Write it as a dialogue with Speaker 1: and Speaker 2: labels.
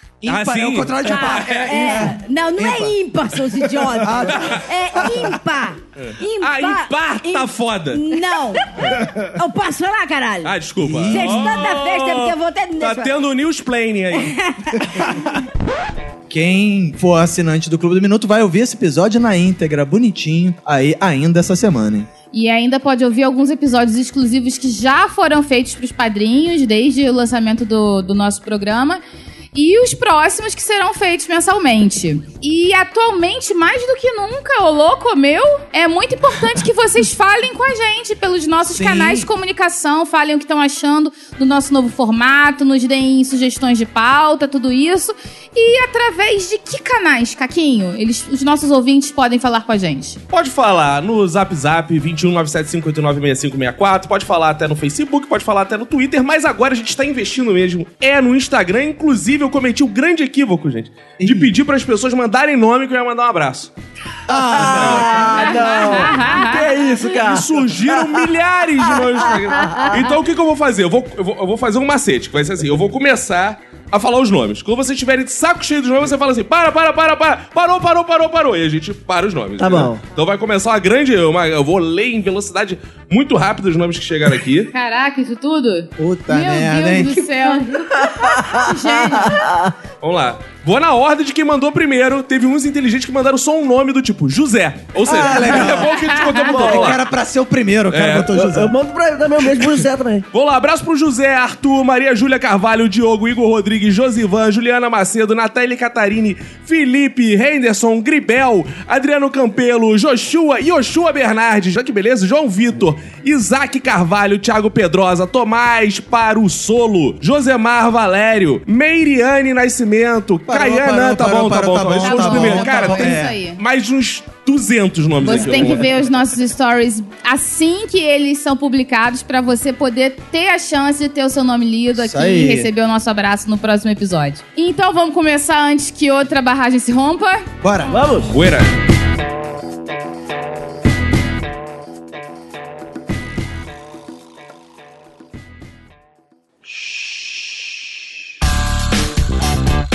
Speaker 1: Ah,
Speaker 2: Ímpar, é o contrário de par.
Speaker 3: É, não, não é ímpar, seus idiotas. É ímpar.
Speaker 1: tá. Ah, impar tá
Speaker 3: im-
Speaker 1: foda.
Speaker 3: Não. Eu posso falar, caralho?
Speaker 1: Ah, desculpa.
Speaker 3: Gente, tanta festa, é porque eu vou até...
Speaker 1: Tá tendo um newsplaining aí.
Speaker 2: Quem for assinante do Clube do Minuto vai ouvir esse episódio na íntegra, bonitinho, aí ainda essa semana, hein?
Speaker 4: E ainda pode ouvir alguns episódios exclusivos que já foram feitos pros padrinhos desde o lançamento do, do nosso programa. E os próximos que serão feitos mensalmente. E atualmente, mais do que nunca, o louco meu, é muito importante que vocês falem com a gente pelos nossos
Speaker 2: Sim.
Speaker 4: canais de comunicação, falem o que estão achando do nosso novo formato, nos deem sugestões de pauta, tudo isso. E através de que canais, Caquinho? Eles, os nossos ouvintes podem falar com a gente.
Speaker 1: Pode falar no Zap Zap 21975896564, pode falar até no Facebook, pode falar até no Twitter, mas agora a gente tá investindo mesmo. É no Instagram, inclusive eu cometi o grande equívoco, gente, de pedir pras pessoas mandarem nome que eu ia mandar um abraço.
Speaker 5: Ah, não! que isso, cara?
Speaker 1: E surgiram milhares de nomes. Então o que, que eu vou fazer? Eu vou, eu, vou, eu vou fazer um macete, que vai ser assim: eu vou começar a falar os nomes. Quando vocês tiverem de saco cheio dos nomes, você fala assim: para, para, para, para, parou, parou, parou, parou. E a gente para os nomes.
Speaker 5: Tá bom.
Speaker 1: Então vai começar uma grande. Uma, eu vou ler em velocidade muito rápida os nomes que chegaram aqui.
Speaker 4: Caraca, isso tudo?
Speaker 2: Puta
Speaker 4: Meu
Speaker 2: Tá merda,
Speaker 4: Deus
Speaker 2: hein?
Speaker 4: do céu. Gente,
Speaker 1: Vamos lá. Vou na ordem de quem mandou primeiro. Teve uns inteligentes que mandaram só um nome do tipo José. Ou seja,
Speaker 2: Ah, legal.
Speaker 1: é bom que a gente contou pro
Speaker 2: Pô,
Speaker 1: nome.
Speaker 2: o
Speaker 1: Lá.
Speaker 2: cara pra ser o primeiro, o cara
Speaker 1: É,
Speaker 2: botou
Speaker 5: Eu,
Speaker 2: José.
Speaker 5: eu mando pra ele também, o mesmo José também.
Speaker 1: Vamos lá, abraço pro José, Arthur, Maria Júlia Carvalho, Diogo, Igor Rodrigues, Josivan, Juliana Macedo, Natália Catarine, Felipe, Henderson, Gribel, Adriano Campelo, Joshua, Yoshua Bernardes, olha que beleza, João Vitor, Isaac Carvalho, Thiago Pedrosa, Tomás Parussolo, Josemar Valério, Meiriane Nascimento,
Speaker 2: Parou, parou,
Speaker 1: Caiana, tá
Speaker 2: parou,
Speaker 1: bom, tá
Speaker 2: parou,
Speaker 1: bom,
Speaker 2: tá
Speaker 1: tá bom,
Speaker 2: bom,
Speaker 1: São os
Speaker 2: tá
Speaker 1: primeiros.
Speaker 2: bom,
Speaker 1: Cara,
Speaker 2: tá bom.
Speaker 1: tem
Speaker 4: É isso aí.
Speaker 1: mais de uns 200 nomes
Speaker 4: você
Speaker 1: aqui.
Speaker 4: tem que ver os nossos stories assim que eles são publicados pra você poder ter a chance de ter o seu nome lido
Speaker 2: Isso
Speaker 4: aqui
Speaker 2: aí.
Speaker 4: e receber o nosso abraço no próximo episódio. Então vamos começar antes que outra barragem se rompa.
Speaker 2: Bora.
Speaker 5: Vamos?
Speaker 1: Uera.